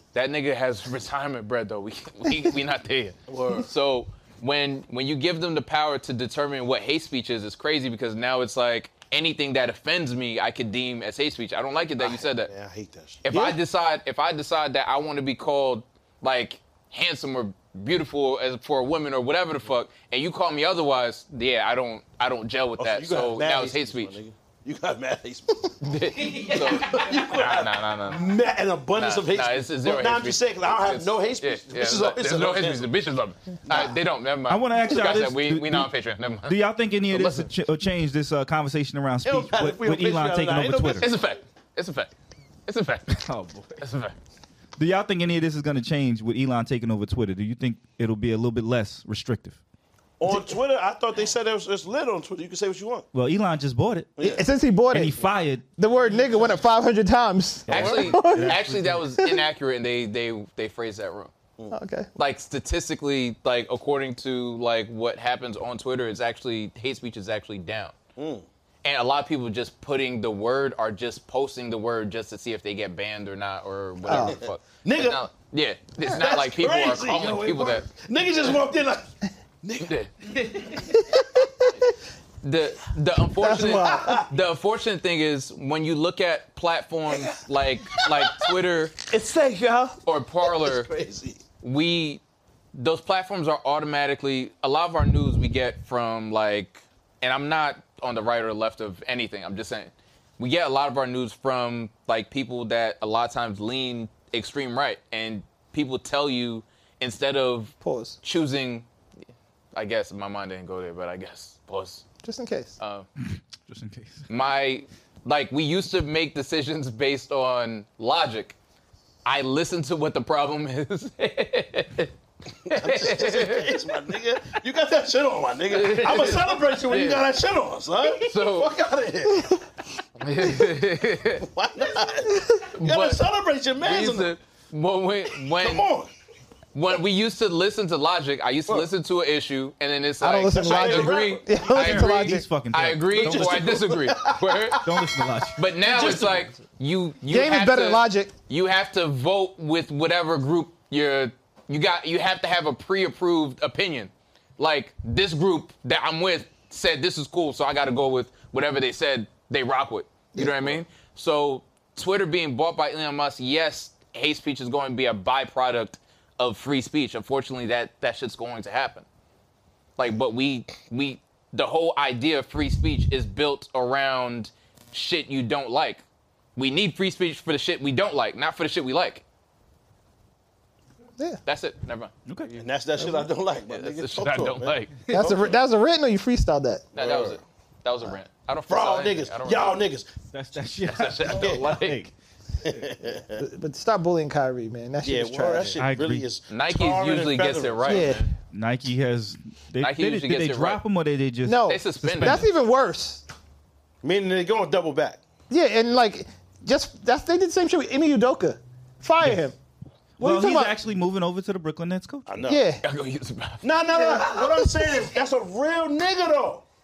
that nigga has retirement bread though. We we, we not there. So when when you give them the power to determine what hate speech is, it's crazy because now it's like anything that offends me, I could deem as hate speech. I don't like it that you said that. Man, I hate that shit. If I decide, if I decide that I want to be called like handsome or beautiful as for a woman or whatever the fuck, and you call me otherwise, yeah, I don't, I don't gel with Oh, that. you got So mad now it's hate my speech. nigga. You got mad hate speech. so, nah, nah, nah, nah. mad, an abundance Nah, of hate nah, speech. it's- it's zero But hate now I'm just speech. saying, 'cause I don't have It's- no hate yeah, speech. yeah, This is no, all- this there's is no all- hate speech. The bitches love me. Nah, they don't. Never mind. I wanna ask You y'all guys this. said We, Do- we do- not on Patreon. Never mind. Do y'all think any of this Listen. would ch- or change this uh, conversation around It don't speech matter with, if we on with Patreon Elon or taking not. Ain't over no Twitter? It's a fact. It's a fact. It's a fact. Oh, boy. It's a fact. Do y'all think any of this is going to change with Elon taking over Twitter? Do you think it'll be a little bit less restrictive? On Twitter, I thought they said it was, it's lit on Twitter. You can say what you want. Well, Elon just bought it And Since he bought and he it, fired. the word nigga went up 500 times. Actually, actually, that was inaccurate, and they they they phrased that wrong. Okay. Like statistically, like according to like what happens on Twitter, it's actually hate speech is actually down. Hmm. And a lot of people just putting the word are just posting the word just to see if they get banned or not or whatever the fuck. Oh. Nigga. It's not- yeah, it's not That's like people crazy. are calling Yo, it people that. Niggas just walked in like, Yeah. the the unfortunate the unfortunate thing is when you look at platforms like like Twitter it's safe, y'all. or Parlor, Crazy. we those platforms are automatically a lot of our news we get from like and I'm not on the right or left of anything. I'm just saying we get a lot of our news from like people that a lot of times lean extreme right and people tell you instead of Pause. choosing I guess my mind didn't go there, but I guess pause Just in case. Uh, Just in case. my like we used to make decisions based on logic. I listen to what the problem is. It's my nigga. You got that shit on, my nigga. I'ma celebrate you when you got that shit on, son. So- fuck out of here. Why not? You gotta But- celebrate your We man's used in the to- when when Come when, on. when we used to listen to logic, I used to Look. listen to an issue, and then it's I like don't listen to I logic. agree, Yeah, I don't I listen to agree, logic. He's fucking I dumb. agree, Don't or I listen, disagree. Word? don't listen to logic. But now it's like you you Game is have better to, than logic. You have to vote with whatever group you're you got you have to have a pre-approved opinion. Like this group that I'm with said this is cool, so I gotta go with whatever they said they rock with. You know what I mean? So Twitter being bought by Elon Musk, yes, hate speech is going to be a byproduct of free speech. Unfortunately, that that shit's going to happen. Like, but we we the whole idea of free speech is built around shit you don't like. We need free speech for the shit we don't like, not for the shit we like. Yeah. That's it. Never mind. And that's that shit I don't like, my That's nigga. the shit Fuck I off, don't man. like. That's a, that was a written or you freestyled that? That, that was it. That was a rant. I don't For all freestyle anything. I niggas. don't Y'all niggas. That's that shit. shit I don't like. But, but stop bullying Kyrie, man. That shit Yeah, is well, that trash. shit I really agree. is. Nike tarring and usually gets it feathering. right. Yeah. man. Nike has. They, Nike they- usually did gets they it drop right. him or did they just? No. They suspended. That's him. even worse. Meaning they're going double back. Yeah, and like, just that's they did the same shit with Emi Udoka. Fire him. What Well, are you he's talking about? actually moving over to the Brooklyn Nets coach. I know. yeah. I go use my- No, no, no. What I'm saying is that's a real nigga though.